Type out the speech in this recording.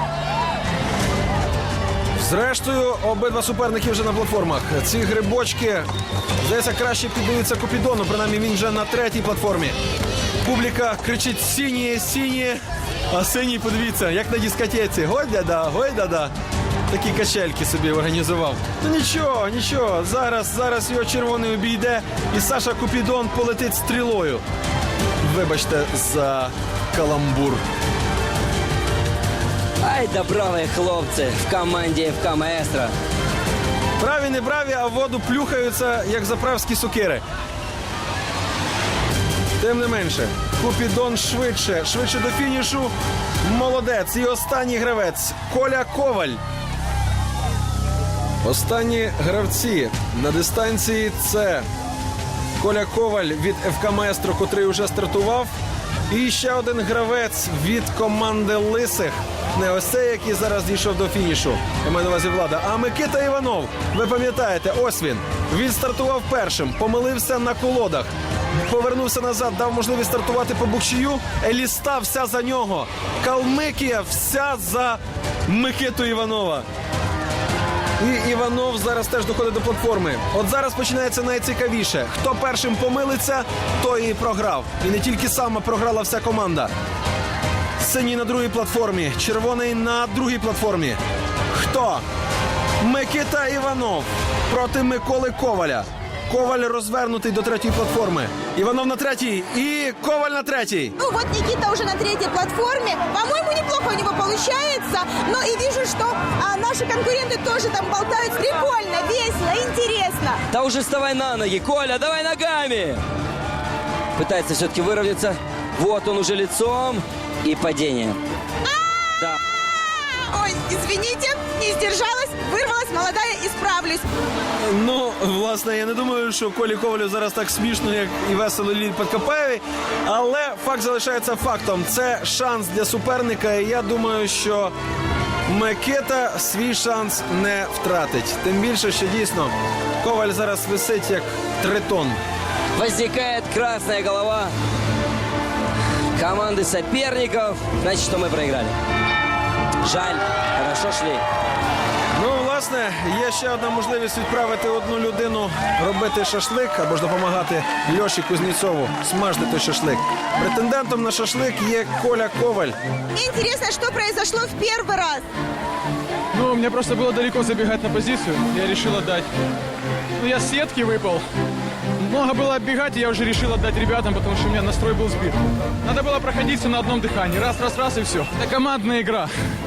Зрештою, обидва суперники вже на платформах. Ці грибочки, здається, краще піддаються Купідону, принаймні він вже на третій платформі. Публіка кричить сініє, сініє, а синій, подивіться, як на дискотеці. Гой да, гой да. Такі качельки собі організував. Ну нічого, нічого. Зараз, зараз його червоний обійде, і Саша Купідон полетить стрілою. Вибачте за каламбур. Ай да браві хлопці в команді ФК Маестро. Праві не праві, а в воду плюхаються, як заправські сукири. Тим не менше, Купідон швидше, швидше до фінішу. Молодець. І останній гравець Коля Коваль. Останні гравці на дистанції це Коля Коваль від ФК Маестро, котрий вже стартував. І ще один гравець від команди Лисих. Не ось цей, який зараз дійшов до фінішу. Я маю увазі влада. А Микита Іванов. Ви пам'ятаєте, ось він. Він стартував першим, помилився на колодах. Повернувся назад, дав можливість стартувати по букшію. Еліста вся за нього. Калмикія вся за Микиту Іванова. І Іванов зараз теж доходить до платформи. От зараз починається найцікавіше. Хто першим помилиться, той і програв. І не тільки саме програла вся команда. синій на другій платформі, червоний на другій платформі. Хто? Микита Іванов проти Миколи Коваля. Коваль розвернутий до третьої платформи. Іванов на третій і Коваль на третій. Ну вот Никита уже на третьей платформе. По-моему, неплохо у него получается. Но ну, и вижу, что а, наши конкуренты тоже там болтают. Прикольно, весело, интересно. Да уже ставай на ноги, Коля, давай ногами! Пытается все-таки выровняться. Вот он уже лицом. И падение. Да. Ой, извините, не сдержалась, вырвалась, молодая, исправлюсь. Ну, власне, я не думаю, що Колі Ковалю зараз так смішно, як і весело Лілі Подкопаєві. Але факт залишається фактом. Це шанс для суперника. І я думаю, що Микита свій шанс не втратить. Тим більше, що дійсно Коваль зараз висить як тритон. Возникает красная голова команды соперников, значит, что мы проиграли. Жаль, хорошо шли. Ну, власне, є ще одна можливість відправити одну людину робити шашлик або ж допомагати Льоші Кузнєцову смажити шашлик. Претендентом на шашлик є Коля Коваль. Мне интересно, что произошло в перший раз. Ну, мне просто було далеко забігати на позицію. Я решил дати. Ну, я с сетки выпал. Много было отбегать, и я уже решил отдать ребятам, потому что у меня настрой был сбит. Надо было проходить все на одном дыхании. Раз, раз, раз и все. Это командная игра.